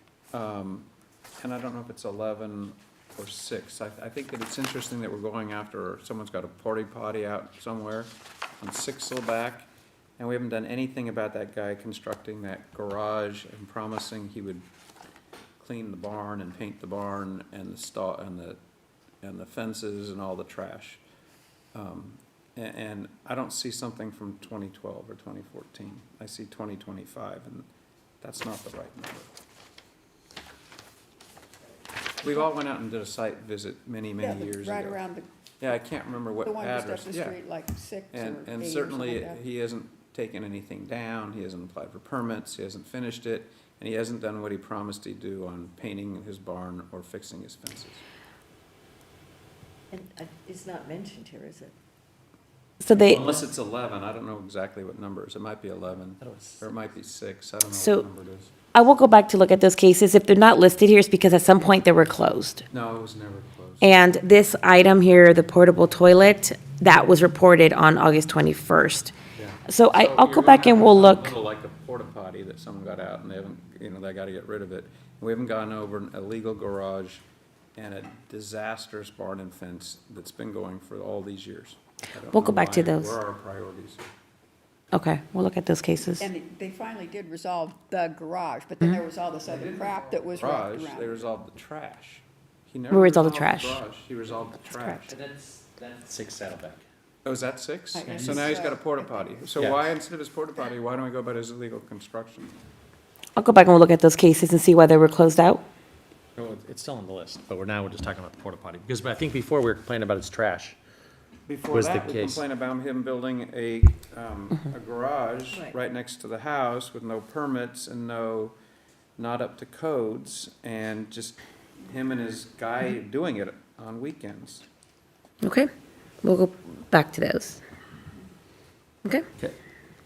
Um, And I don't know if it's eleven or six. I, I think that it's interesting that we're going after, someone's got a porta potty out somewhere on Sixelback, and we haven't done anything about that guy constructing that garage and promising he would clean the barn and paint the barn and the stall, and the, and the fences and all the trash. Um, a- And, I don't see something from twenty twelve or twenty fourteen. I see twenty twenty-five, and that's not the right number. We've all went out and did a site visit many, Yeah, many the- years Right ago. around Yeah, I can't remember the, what the one just up address, the yeah. street, like six or eight And, and or certainly, something like that. he hasn't taken anything down, he hasn't applied for permits, he hasn't finished it, and he hasn't done what he promised he'd do on painting his barn or fixing his fences. And uh, it's not mentioned here, is it? So they, Unless it's eleven, I don't know exactly what numbers, it might be eleven, or it might be six, I don't know So- what number it is. I will go back to look at those cases. If they're not listed here, it's because at some point they were closed. No, it was never closed. And this item here, the portable toilet, that was reported on August 21st. Yeah. So So I, I'll you're go gonna back have and a we'll look. Little like a porta potty that someone got out and they haven't, you know, they gotta get rid of it. We haven't gone over an illegal garage and a disastrous barn and fence that's been going for all these years. I don't We'll go know back to why. those. Where are our priorities? Okay, we'll look at those cases. And it- they finally did resolve the garage, but then there was all this other crap that was wrapped Garage, around. they it. resolved the trash. He never We resolved the resolved trash. garage. He resolved the trash. correct. that's, that's. Six Saddleback. Oh, is that six? I guess So now he's so. got a porta potty. So Yeah. why, instead of his porta potty, why don't we go about his illegal construction? I'll go back and we'll look at those cases and see why they were closed out. It's still on the list, but we're now, we're just talking about the porta potty, because I think before we were complaining about its trash. Before was the that, we case. complained about him building a, um, a garage Mm-hmm. Right. right next to the house with no permits and no, not up to codes, and just him and his guy Mm-hmm. doing it on weekends. Okay, we'll go back to those. Okay?